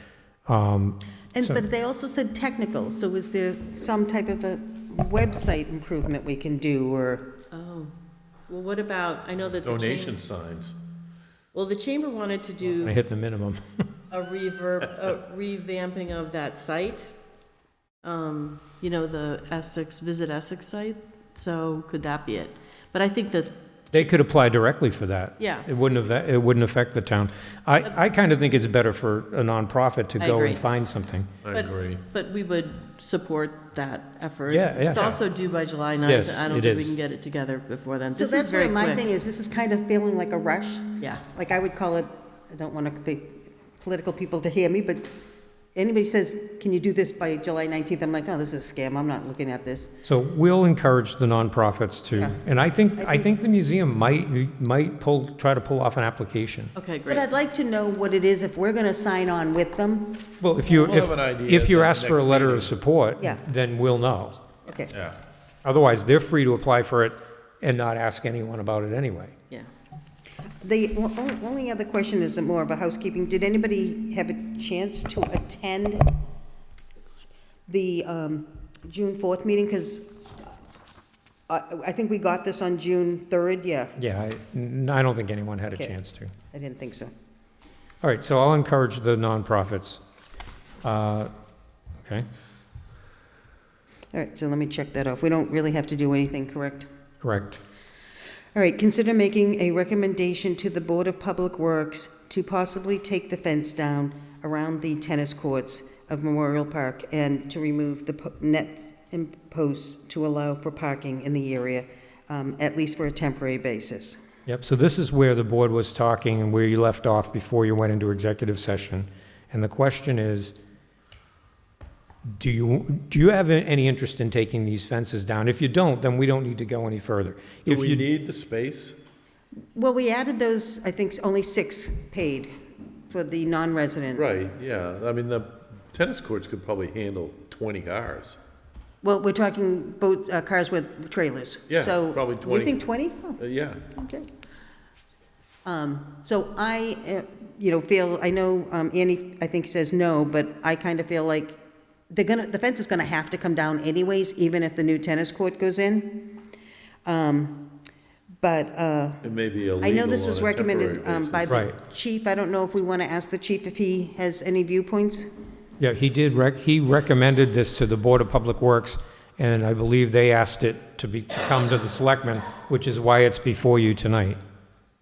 And, So- but they also said technical, so is there some type of a website improvement we can do, or? Oh, well, what about, I know that the chamber. Donation signs. Well, the chamber wanted to I do hit the minimum. a reverb, a revamping of that site. Um, You know, the Essex, Visit Essex site, so could that be it? But I think that, They could apply directly for that. Yeah. It wouldn't have, it wouldn't affect the town. I, I kind of think it's better for a nonprofit to I go agree. and find something. I But- agree. but we would support that effort. Yeah, yeah. It's also due by July Yes, 9th. I don't it think we is. can get it together before then. So This is that's very where quick. my thing is, this is kind of feeling like a rush, Yeah, like I would call it, I don't want the political people to hear me, but anybody says, can you do this by July 19th? I'm like, oh, this is a scam, I'm not looking at this. So we'll encourage the nonprofits to, Yeah. and I think, I I think the museum might, might pull, try to pull off an application. okay, But great. I'd like to know what it is, if we're going to sign on with them, Well, if you, We'll have an if, idea if at you're the asked for a next letter of meeting. support, Yeah. then we'll know. okay. Yeah. Otherwise, they're free to apply for it and not ask anyone about it anyway. Yeah. The o- o- only other question is more of a housekeeping. Did anybody have a chance to attend the um, June 4th meeting? Because I I think we got this on June 3rd, yeah. Yeah, I, n- I don't think anyone had a Okay. chance to. I didn't think so. All right, so I'll encourage the nonprofits. Uh, Okay, All right, so let me check that off. We don't really have to do anything, correct? correct. All right, consider making a recommendation to the Board of Public Works to possibly take the fence down around the tennis courts of Memorial Park and to remove the po- nets and posts to allow for parking in the area, um, at least for a temporary basis. Yep, so this is where the board was talking and where you left off before you went into executive session. And the question is, do you, do you have any interest in taking these fences down? If you don't, then we don't need to go any further. Do If we you, need the space? Well, we added those, I think, only six paid for the non-resident. Right, yeah. I mean, the tennis courts could probably handle 20 cars. Well, we're talking both uh, cars with trailers. Yeah, So, probably You 20. think 20? Oh, Uh, Yeah. Okay. Um, So I, uh, you know, feel, I know um, Annie, I think, says no, but I kind of feel like they're gonna, the fence is gonna have to come down anyways, even if the new tennis court goes in. Um, But uh, It may be illegal I know this was on a temporary recommended um, by basis. the Right. chief. I don't know if we want to ask the chief if he has any viewpoints. yeah, he did rec, he recommended this to the Board of Public Works, and I believe they asked it to be, to come to the selectmen, which is why it's before you tonight.